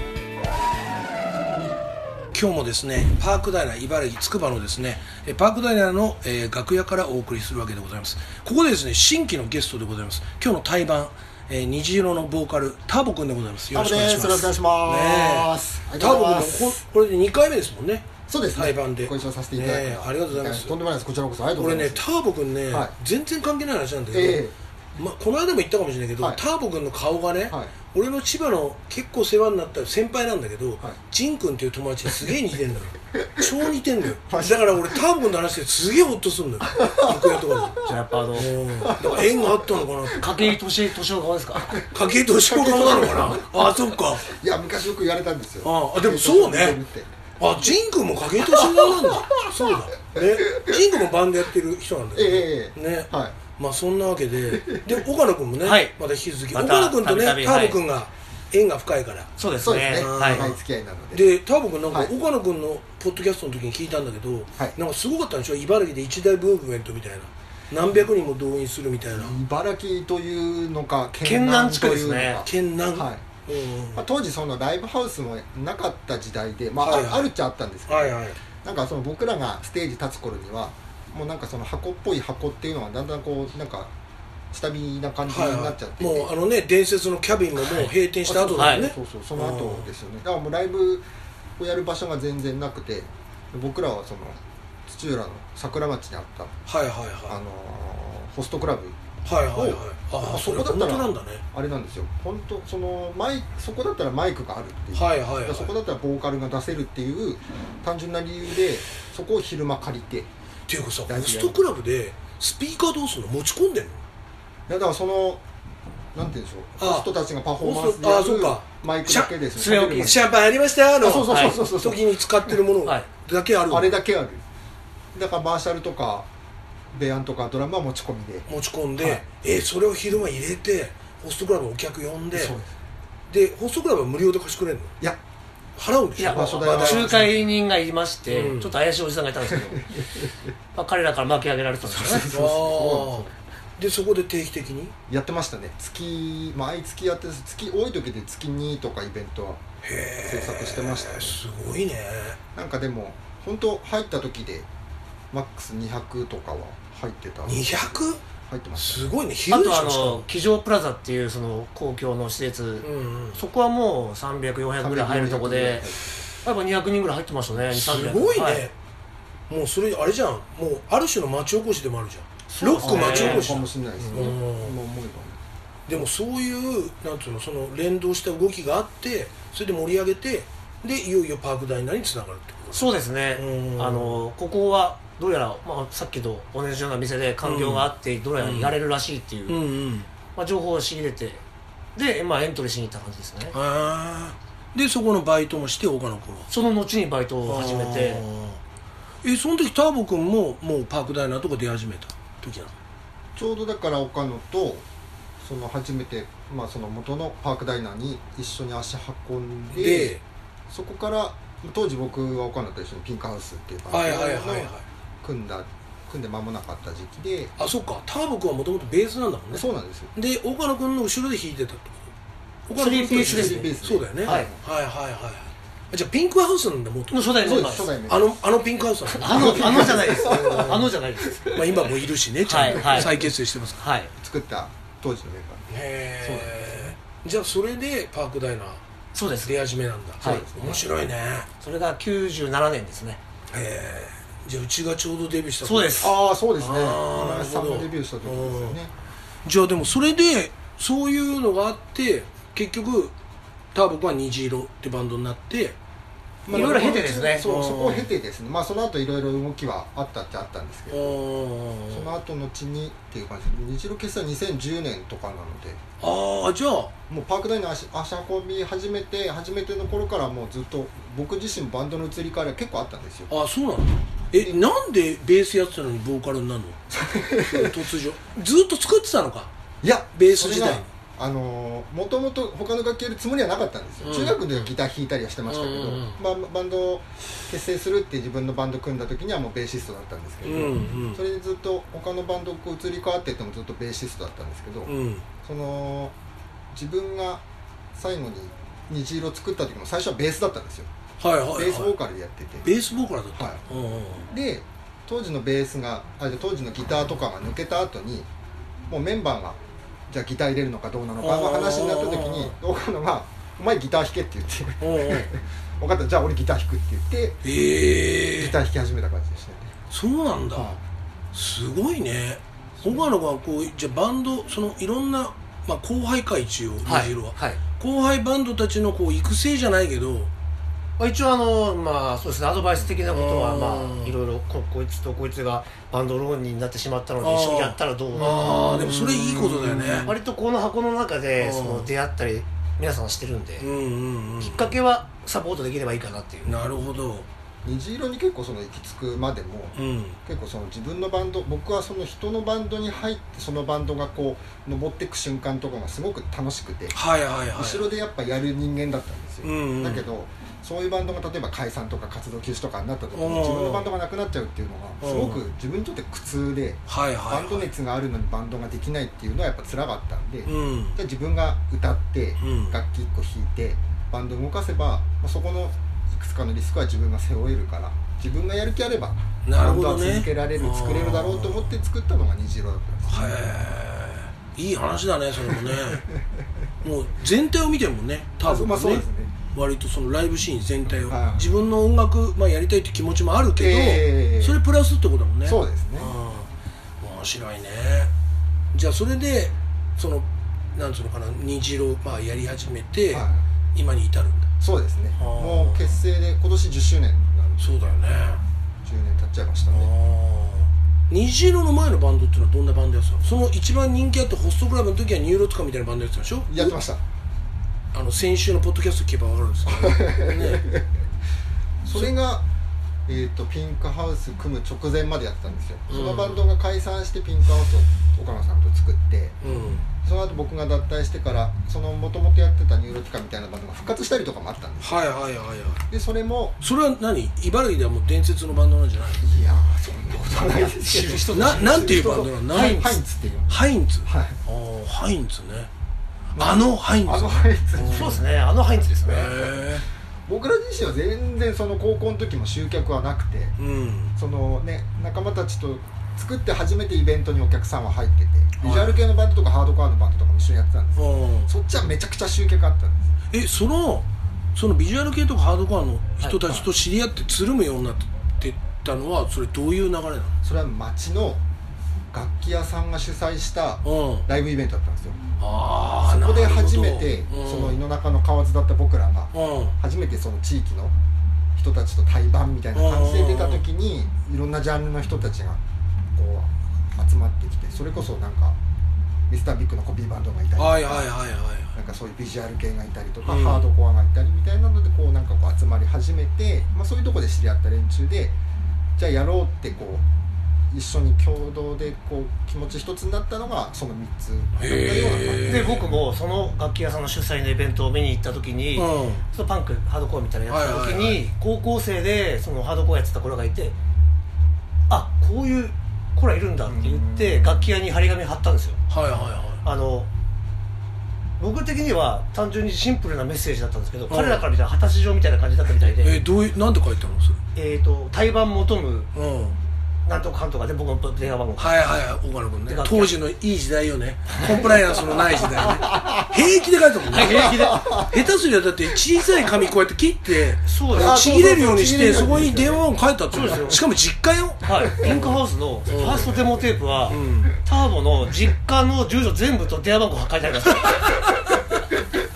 今日もですねパークダイナー茨城つくばのですねえパークダイナーの、えー楽屋からお送りするわけでございますここでですね新規のゲストでございます今日の対バン、えー、虹色のボーカルターボくんでございますよろしくお願いしますターボですねえよろしくお願いしますありがターとボくんうございまもこすこれで2回目ですもんねそうですね。対バンでご一緒させていただいて、ねえありがとうございますとんでもないです。こちらこそありがとう俺ございねます。ターボくんね、はい全然関係ない話なんだけど、えまあ、この間も言ったかもしれないけど、はいターボくんの顔がね、はい俺の千葉の結構世話になった先輩なんだけど、いジン君っていう友達にすげえ似てん だよ超似てんだよだマジから俺ターボ君の話ですげえホッとするんだよ楽屋とかじゃあやっぱあのでうんだから縁があったのかな筧利俊夫側ですか家計と思考顔なのかなああそっかいや昔よく言われたんですよ。ああでもそうええねあジン君も家計と思考なん だそうだねジン君もバンドやってる人なんだええよね、ええね、はいまあそんなわけで、で岡野君もね、はいまた引き続き、ま岡た野君とね、たびタたびーボ君が縁が深いから。そうですそうねですね。は長いい付き合いなので。で、ターボ君なんか、はい岡野君のポッドキャストの時に聞いたんだけど、はいなんかすごかったんでしょ、茨城で一大ブーブメントみたいな、何百人も動員するみたいな、茨城というのか県南地区ですねというのか県南、はいうんまあ、当時そのライブハウスもなかった時代で、まあはいはいあるっちゃあったんですけど、はいはい、なんかその僕らがステージ立つ頃にはもうなんかその箱っぽい箱っていうのがだんだんこうなんか下火な感じはいになっちゃっはてい、て、もうあのね、伝説のキャビンももう閉店した後だよね、そうそうその後ですよねだからもうライブをやる場所が全然なくて僕らはその土浦の桜町にあった、はいはいあはのーホストクラブい、はいはいはい、ああ、そそれこだ本った当らなんだね、あれなんですよ本当そのマイそこだったらマイクがあるっていう、はいはいだかはらそこだい。ったらボーカルが出せるっていう単純な理由でそこを昼間借りていっていうかさ、ライブやるホストクラブでスピーカーどうすんの、持ち込んでんのやだからそのなんて言うんでしょあうホストたちがパフォーマンスでホストあそうやかるマイクだけですシャ喋る据え置きシャンパンありましたあのあそうそうそうそうそう、時に使ってるものはいだけある、あれだけあるだからバーシャルとかベアンとかドラムは持ち込みで持ち込んで、はいえそれを昼間入れてホストクラブのお客呼んでそうですでホストクラブは無料で貸してくれるのいや払うんでいしょや場所代まあは仲介人がいまして、うんちょっと怪しいおじさんがいたんです けどまあ彼らから巻き上げられてたんですよねあーでそこで定期的にやってましたね月毎月やってます月多い時で月2とかイベントは制作してましたねえーすごいねなんかでも本当入った時でマックス200とかは入ってた入 200? ってましたすごいねあ昼でしとあょしかもの騎乗プラザっていうその公共の施設、うんうんそこはもう300400ぐらい入るとこでやっぱ200人ぐらい入ってましたねす200ごいね、はいもうそれあれじゃんもうある種の町おこしでもあるじゃんそうロでッすクね町おこしかだもしれないですねうん今思えでもそういうなんつうのその連動した動きがあってそれで盛り上げてでいよいよパークダイナーにつながるってことそうですねうんあのここはどうやら、まあ、さっきと同じような店で環境があって、どうやらやれるらしいっていう、うんうんまあ、情報を仕入れてで、まあ、エントリーしに行った感じですねあーでそこのバイトもして岡野君その後にバイトをは始めてあーえその時ターボ君ももうパークダイナーとか出始めた時なのばちょうどだから岡野とその初めて、まあ、その元のパークダイナーに一緒に足運んででそこから当時僕は岡野と一緒にピンクハウスっていうバンドをはいはいはいはい組んだ組んで間もなかった時期であそっかターボ君はもともとベースなんだもんねそうなんですよで岡野君の後ろで弾いてたってこと岡野君スリーピースですそねうだよね、はいはいはいはいはいあじゃあピンクハウスなんだもとの初代メそうンでバーすで初す代メンバあーのあのピンクハウスなんだあのあのじゃないですあのじゃないですまあ今もいるしね、ちゃんとはいはい再結成してますかはい作った当時のメンバーら。へそうなんえ。じゃあそれでパークダイナーそうです出始めなんだ。はい面白いね。それが97年ですねへえ。じゃあうちがちょうどデビューした。そうで。すああそうですねあー今井さなんるほがどデビューした時ですよねじゃあでもそれでそういうのがあって結局ターボ君は虹色ってバンドになって。いろいろ経てですねそううんそこを経てですねまあその後いろいろ動きはあったっちゃあったんですけあどそのー後のうちにっていう感じで日露結成は2010年とかなのであーじゃあもうパークダイの足足運び始めて初めての頃からもうずっと僕自身バンドの移り変わりは結構あったんですよあーそうなの。えなんでベースやってたのに ボーカルになるの？突如ずっと作ってたのか。いやベース自体それがあのもともと他の楽器やるつもりはなかったんですよ、うん中学の時はギター弾いたりはしてましたけど、うんうんうんバンバンドを結成するって自分のバンド組んだ時にはもうベーシストだったんですけうど、んそれでずっと他のバンドこう移り変わってってもずっとベーシストだったんですけど、うんうんその自分が最後に虹色作った時も最初はベースだったんですよはいはいはいベースボーカルでやってて、ベースボーカルだった、はいうんうんうんで当時のベースがあじゃあ当時のギターとかが抜けた後にもうメンバーがじゃあギター入れるのかどうなのかの話になった時に岡野が「お前ギター弾け」って言ってうんうん「分かったじゃあ俺ギター弾く」って言ってええギター弾き始めた感じでしたねそうなんだ、はすごいね岡野がこうじゃあバンドそのいろんな、まあ、後輩か一応はい虹色は、はい後輩バンドたちのこう育成じゃないけどまあ、一応あのまあそうですねアドバイス的なことはうんまあいろいろここいつとこいつがバンドローンになってしまったのあーで一緒にやったらどうあーでもそれいいことだよね割とこの箱の中うでんその出会ったり皆さんしてるんでうんうんうんきっかけはサポートできればいいかなっていうなるほどい虹色に結構その行き着くまでもうん結構その自分のバンド僕はその人のバンドに入ってそのバンドがこう登っていく瞬間とかがすごく楽しくてはいはいはい後ろでやっぱやる人間だったんですよ、うんうんだけどそういうバンドが例えば解散とか活動休止とかになった時うんに自分のバンドがなくなっちゃうっていうのがすごく自分にとって苦痛ではいはいバはいンド熱があるのにバンドができないっていうのはやっぱ辛かったんでじゃうんあ自分が歌ってうん楽器1個弾いてバンド動かせばまあそこのいくつかのリスクは自分が背負えるから自分がやる気あればなるほバンドどはね続けられる作れるだろうと思って作ったのが虹色だったんですへえいい話だねそれもね もう全体を見てるもんね多分ね,、まあそうですね割とそのライブシーン全体を、はい自分の音楽、まあ、やりたいって気持ちもあるけど、ええそれプラスってことだもんねそうですねうん面白いねじゃあそれでそのなんつうのかな虹色をまあやり始めて、はい今に至るんだそうですねあーもう結成で今年10周年なんでそうだよね10年経っちゃいましたあねー虹色の前のバンドっていうのはどんなバンドやってたのその一番人気あったホストクラブの時はニューロとかみたいなバンドやってたでしょやってましたあの先週のポッドキャスト聞けば分かるんですけ ど、ね、それが、えー、とピンクハウス組む直前までやってたんですよ、そのバンドが解散してピンクハウスを岡野さんと作ってうんその後僕が脱退してからそのもともとやってたニューロティカみたいなバンドが復活したりとかもあったんですはいはいはいはいでそれもそれは何茨城ではもう伝説のバンドなんじゃないいやーそんなことはないですけど人 ななんていうバンドなのハナイインハインツっていうハインツはいああハインツねあのハインツあのハインツそうですねあのハインツですねへ僕ら自身は全然その高校の時も集客はなくてえうんそのね仲間たちと作って初めてイベントにお客さんは入ってていビジュアル系のバンドとかハードコアのバンドとかも一緒にやってたんですうんそっちはめちゃくちゃ集客あったんですえそのそのビジュアル系とかハードコアの人たちと知り合ってつるむようになってったのはそれどういう流れなのそれは町の楽器屋さんが主催したうんライブイベントだったんですよああそこで初めてその井の中の河津だった僕らがうん初めてその地域の人たちと対バンみたいな感じで出た時にいろんなジャンルの人たちがこう集まってきてそれこそなんかミスタービッグのコピーバンドがいたりとかはいはいはいはいなんかそういうビジュアル系がいたりとか、うんハードコアがいたりみたいなのでこうなんかこう集まり始めて、まあ、そういうとこで知り合った連中でじゃあやろうってこう一緒に共同でこう気持ち一つになったのがその3つだったような感へじーで僕もその楽器屋さんの主催のイベントを見に行った時に、うんそのパンクハードコアみたいなのやってた時に、はいはいは高校生でそのハードコアやってた子らがいてあこういう子らいるんだって言ってうん楽器屋に張り紙貼ったんですよはいはいはいあの僕的には単純にシンプルなメッセージだったんですけど、ん彼らから見たら果たし状みたいな感じだったみたいでえどういうなんて書いてあるのそれえーと対バン求むうんなんとかかんとかで僕の電話番号はいはい岡野君ねで楽器当時のいい時代よねコンプライアンスのない時代ね平気で書いてたもんね平気で下手すりゃだって小さい紙こうやって切ってそうですあちぎれるようにしてそそうそうこに電話番号書いてあったそうですのよしかも実家よはい、ピンクハウスのファーストデモテープは、んターボの実家の住所全部と電話番号が書いてありました